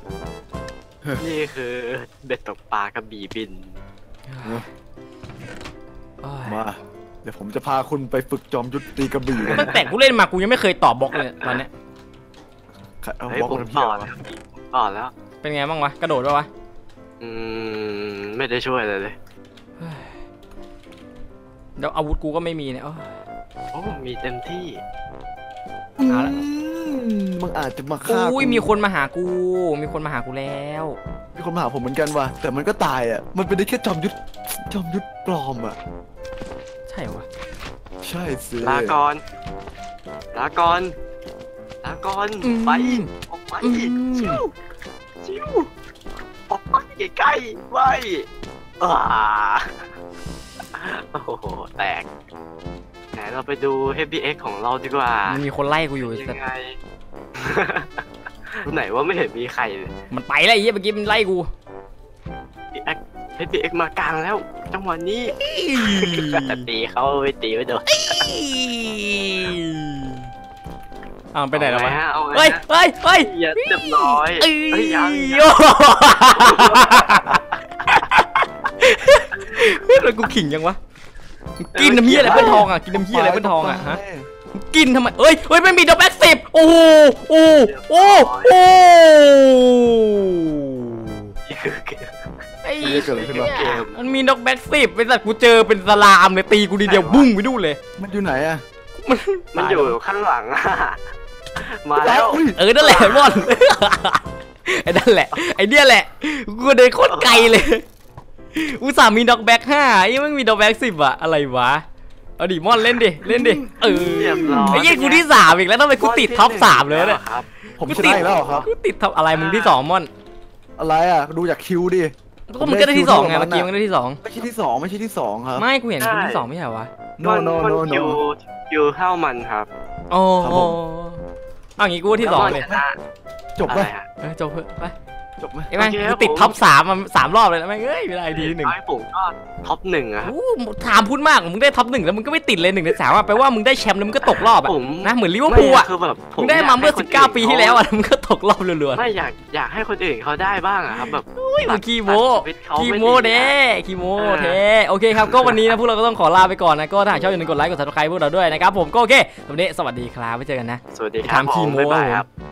นี่คือเบ็ดตกปลากระบี่บินโอ้ยมา เดี๋ยวผมจะพาคุณไปฝึกจอมยุทธตีกระบี่นะตั้งแต่กูเล่นมากูยังไม่เคยตอบบล็อกเลยตอนเนี้ย เอาเฮ้ยบล็อกผมมันต่เพี้อยวแล้วผมต่อแล้ว เป็นไงบ้างวะ กระโดดปะวะ อืม ไม่ได้ช่วยเลยเลยเดี๋ยวอาวุธกูก็ไม่มีเนี่ยโอ้ยโอ้มีเต็มที่เอาละอืมมึงอาจจะมาฆ่าอุ้ยกูมีคนมาหากู มีคนมาหากูแล้ว มีคนมาหาผมเหมือนกันว่ะ แต่มันก็ตายอะ มันเป็นได้แค่จอมยุทธจอมยุทธปลอมอะ ใช่วะใช่สิลาก่อนลาก่อนลาก่อนไปออกไปชิวชิวออกไปใกล้ๆไว้อ่าโอ้โหแตกไหนเราไปดู HBX ของเราดีกว่ามันมีคนไล่กูอยู่ยัแต่งไง ไหนว่าไม่เห็นมีใครเลย มันไปแล้วไอ้เหี้ยเมื่อกี้มันไล่กู HBX HBX มากลางแล้ว จังหวะนี้ ตีเขาไปตีไปโดน อ้าวไปไหนแล้ววะเอาฮะเอาไงเฮ้ยฮะเฮ้ยเฮ้ยอย่าเรียบร้อยเอ้ยเฮ้ยยังยัง โอ้เฮ้ยแล้วกูขิงยังวะกินน้ำเหี้ยอะไรเพื่อนทองอะกินน้ำเหี้ยอะไรเพื่อนทองอะฮะ กินทำไมเอ้ยเฮ้ยไม่มีดอกแบ็กสิบโอ้โหโอ้โหโอ้โหโอ้ไอ้เกิดอะไรขึ้นวะ เกม มันมีดอกแบ็กสิบเป็นสัตว์กูเจอเป็นสลามเลยตีกูดีเดียวบุ้งไปดูนเลย มันอยู่ไหนอะมันมันอยู่ข้างหลังอะ มาแล้วอุ้ยเออนั่นแหละบอลไอ้นั่นแหละไอ้เนี่ยแหละกูเดินโคตรไกลเลยอุตส่าห์มีดอกแบ็กห้ายังไม่มีดอกแบ็กสิบอะอะไรวะเอาดิมอนเล่นดิเล่นดิเออเรียบร้อยไอ้ยี่กูที่สามอีกแล้วทำไมกูติดท็อปสามเลยเนี่ยครับผมชนะอีกแล้วเหรอครับกูติดท็อปอะไรมึงที่สองมอน อะไรอะดูจากคิวดิก็มึงก็ได้ที่สองไงผมได้เมื่อกี้มึงได้ที่สองไม่ใช่ที่สองไม่ใช่ที่สองครับไม่กูเห็นคุณที่สองไม่ใช่เหรอวะโนมันโนมันโนโนอยู่อยู่เท่ามันครับโอ้ครับโหผม เอางี้กูว่าที่สองเลยแล้วมันชนะจบอะไรป่ะฮะเออจบเถอะไป จบไหมไอ้แม่งโอเคคกูรับติดผมท็อปสามมาสามรอบเลยนะแม่งเอ้ยไม่ได้ทีหนึ่งไอ้ผมก็ท็อปหนึ่งอะครับอู้ถามพูดมากมึงได้ท็อปหนึ่งแล้วมึงก็ไม่ติดเลยหนึ่งในสามอะแปลว่ามึงได้แชมป์แล้วมึงก็ตกรอบอะผมนะเหมือนลิเวอร์พูลอะคือแบบผมึงได้มาเมื่อยกให้คน19ปีที่แล้วอะมึงก็ตกรอบรัวๆไม่อยากอยากให้คนอื่นเขาได้บ้างอะครับแบบอุ้ยมึงขี้โมชีวิตเขาขี้ไม่โมดีเด้อะขี้โมเออเทโอเคครับก็วันนี้นะพวกเราก็ต้องขอลาไปก่อนนะก็ถ้าหากชอบอย่าลืมกดไลค์กด subscribe พวกเราด้วยนะครับผมก็โอเควันนี้สวัสดีครับไว้เจอกันนะสวัสดีครับทำขี้ผมโม้บ๊ายบายครับ